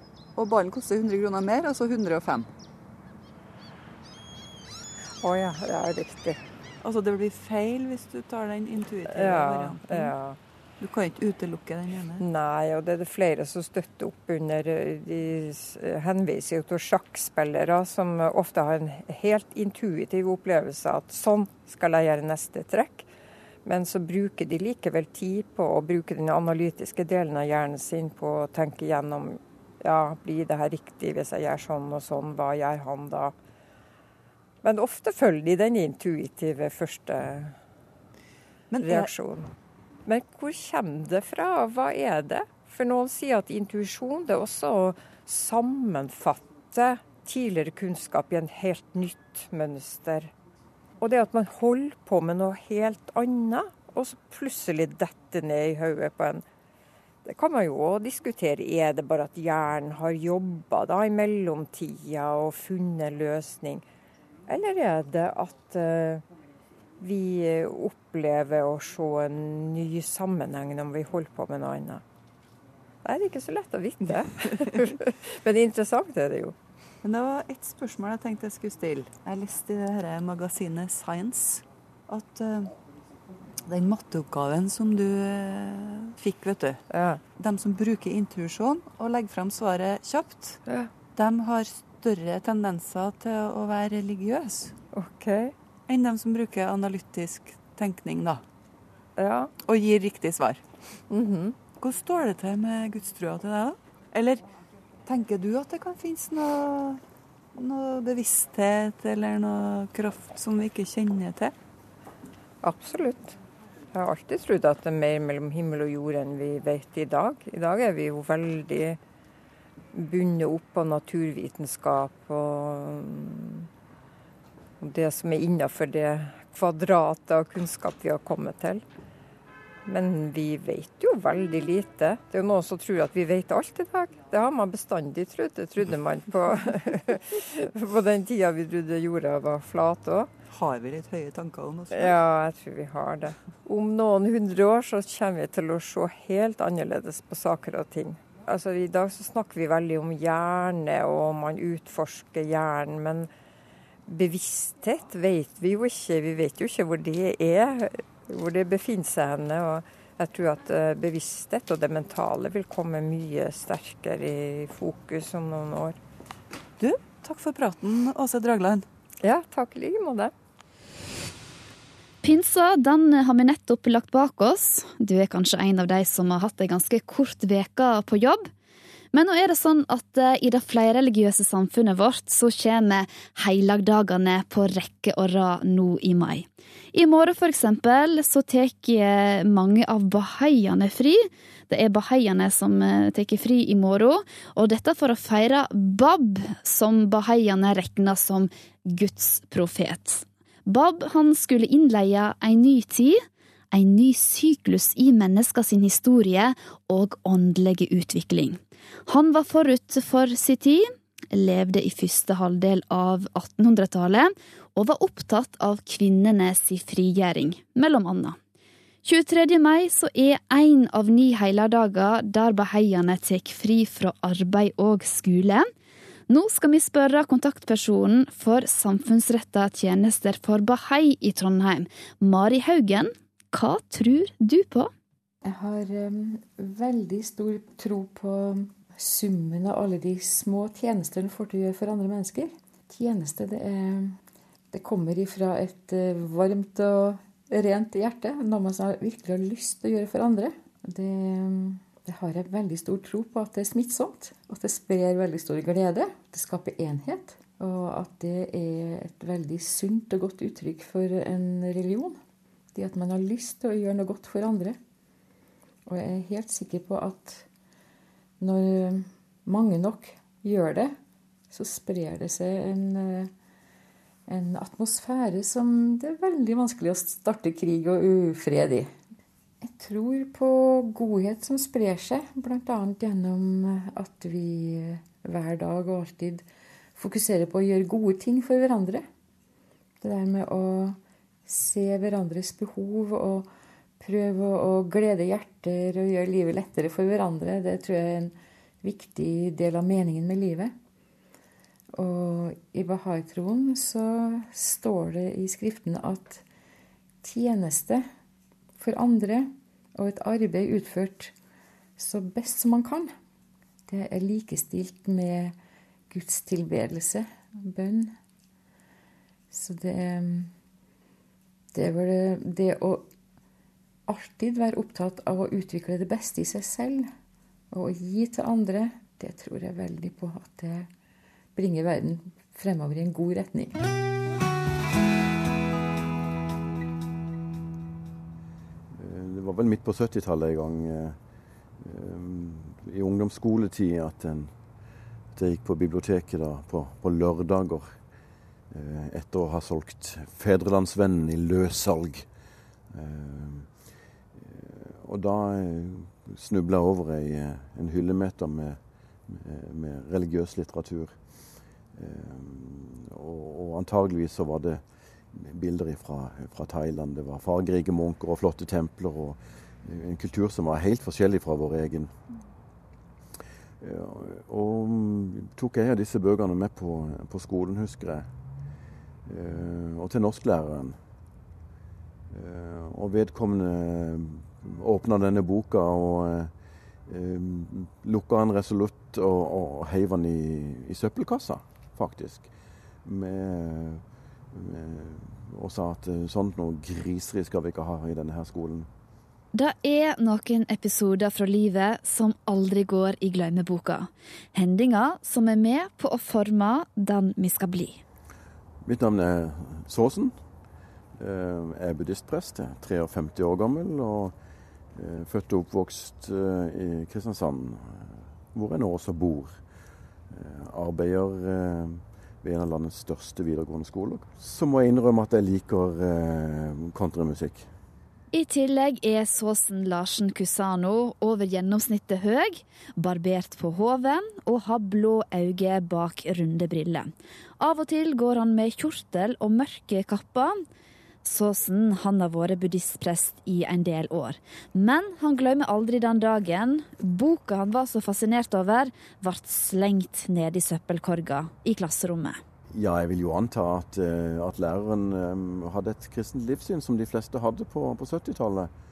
og ballen koster 100 kroner mer, altså 105. Å ja, er riktig. Altså det blir feil hvis du tar den intuitive Ja, varianten. ja. Du kan ikke utelukke den ene. Nei, og det er det flere som støtter opp under. eh, De henviser jo til sjakkspillere som ofte har en helt intuitiv opplevelse at sånn skal jeg gjøre neste trekk. Men så bruker de likevel tid på å bruke den analytiske delen av hjernen sin på å tenke gjennom ja, blir det her riktig hvis jeg gjør sånn og sånn, hva gjør han da? Men ofte følger de den intuitive første Men er, reaksjon. Men hvor kommer det fra? Hva er det? For noen sier at intuisjon det er også å sammenfatte tidligere kunnskap i en helt nytt mønster. Og det at man holder på med noe helt annet, og så plutselig detter ned i hodet på en. Det kan man jo òg diskutere. Er det bare at hjernen har jobba i mellomtida og funnet løsning? Eller er det at eh, vi opplever å se en ny sammenheng når vi holder på med noe annet. Nei, det er ikke så lett å vite. Men interessant er det jo. men det var ett spørsmål jeg tenkte jeg skulle stille. Jeg leste i det her magasinet Science at uh, den matteoppgaven som du uh, fikk, vet du Ja. De som bruker intuisjon og legger frem svaret kjapt, ja. de har større tendenser til å være religiøse OK. Enn de som bruker analytisk tenkning, da. Ja. Og gir riktig svar. Mhm. Hvordan står det til med gudstrua til deg, da? Eller tenker du at det kan finnes noe, noe bevissthet eller noe kraft som vi ikke kjenner til? Absolutt. Jeg har alltid trodd at det er mer mellom himmel og jord enn vi vet i dag. I dag er vi jo veldig bundet opp på naturvitenskap og det som er innafor det kvadratet av kunnskap vi har kommet til. Men vi vet jo veldig lite. Det er jo noen som tror at vi vet alt i dag. Det har man bestandig trodd. Det trodde man på, på den tida vi trodde jorda var flat òg. Har vi litt høye tanker om oss? Ja, jeg tror vi har det. Om noen hundre år så kommer vi til å se helt annerledes på saker og ting. Altså, I dag så snakker vi veldig om hjerne, og man utforsker hjernen. Men bevissthet vet vi jo ikke. Vi vet jo ikke hvor det er, hvor det befinner seg henne. Og jeg tror at eh, bevissthet og det mentale vil komme mye sterkere i fokus om noen år. Du, takk for praten, Åse Dragland. Ja, takk i like måte. Pinsa den har vi nettopp lagt bak oss. Du er kanskje en av de som har hatt ei ganske kort veke på jobb. Men nå er det sånn at eh, i det flerreligiøse samfunnet vårt så kommer helligdagene på rekke og rad nå i mai. I morgen for eksempel så tar eh, mange av bahaiene fri. Det er bahaiene som eh, tar fri i morgen, og dette for å feire Bab, som bahaiene regner som Guds profet. Bab han skulle innleie en ny tid, en ny syklus i menneska historie og åndelige utvikling. Han var forut for sin tid, levde i første halvdel av 1800-tallet og var opptatt av kvinnenes frigjøring, mellom annet. 23. mai så er en av ni helligdager der baheiene tar fri fra arbeid og skole. Nå skal vi spørre kontaktpersonen for samfunnsretta tjenester for Bahai i Trondheim, Mari Haugen. Hva tror du på? Jeg har um, veldig stor tro på summen av alle de små tjenester en får til å gjøre for andre mennesker. Tjeneste, det, er, det kommer ifra et uh, varmt og rent hjerte. Noe man virkelig har lyst til å gjøre for andre. Det, det, har jeg veldig stor tro på at det er smittsomt. At det sprer veldig stor glede. Det skaper enhet. Og at det er et veldig sunt og godt uttrykk for en religion. Det at man har lyst til å gjøre noe godt for andre. Og jeg er helt sikker på at når mange nok gjør det, så sprer det seg en, en atmosfære som det er veldig vanskelig å starte krig og ufred i. Jeg tror på godhet som sprer seg, bl.a. gjennom at vi hver dag og alltid fokuserer på å gjøre gode ting for hverandre. Det der med å se hverandres behov og prøve å glede hjerter og gjøre livet lettere for hverandre, det tror jeg er en viktig del av meningen med livet. Og i Bahai-troen så står det i Skriften at tjeneste for andre og et arbeid utført så best som man kan, det er likestilt med Guds tilbedelse, bønn. Så det, det er vel det å alltid være opptatt av å utvikle det beste i seg selv og å gi til andre, det tror jeg veldig på at det bringer verden fremover i en god retning. Det var vel midt på 70-tallet en gang, i ungdomsskoletid, at, en, jeg gikk på biblioteket da, på, på lørdager etter å ha solgt Fedrelandsvennen i løssalg. Og da eh, snubla jeg over ei, eh, en hyllemeter med, med, med, religiøs litteratur. Eh, og, og antageligvis så var det bilder fra, fra Thailand. Det var fargerike munker og flotte templer. og en kultur som var helt forskjellig fra vår egen. Og tok jeg av disse bøkene med på, på skolen, husker jeg. Og til norsklæreren. Og vedkommende åpna denne boka og eh, lukka den resolutt og, og heiv den i, i, søppelkassa, faktisk. Med, med, og sa at eh, sånt noe griseri skal vi ikke ha i denne her skolen. Det er noen episoder fra livet som aldri går i glemmeboka. Hendinger som er med på å forme den vi skal bli. Mitt navn er Såsen. Jeg er buddhistprest, jeg er 53 år gammel. og Eh, født og oppvokst eh, i Kristiansand, hvor jeg nå også bor. Eh, arbeider ved en av landets største videregående skoler. Så må jeg innrømme at jeg liker countrymusikk. I tillegg er Såsen Larsen Cusano over gjennomsnittet høy, barbert på hoven og har blå øyne bak runde briller. Av og til går han med kjortel og mørke kapper. Såsen han har vært buddhistprest i en del år. Men han glemmer aldri den dagen boka han var så fascinert over, ble slengt ned i søppelkorga i klasserommet. Ja, jeg vil jo anta at, eh, at læreren um, hadde et kristent livssyn som de fleste hadde på, på 70-tallet.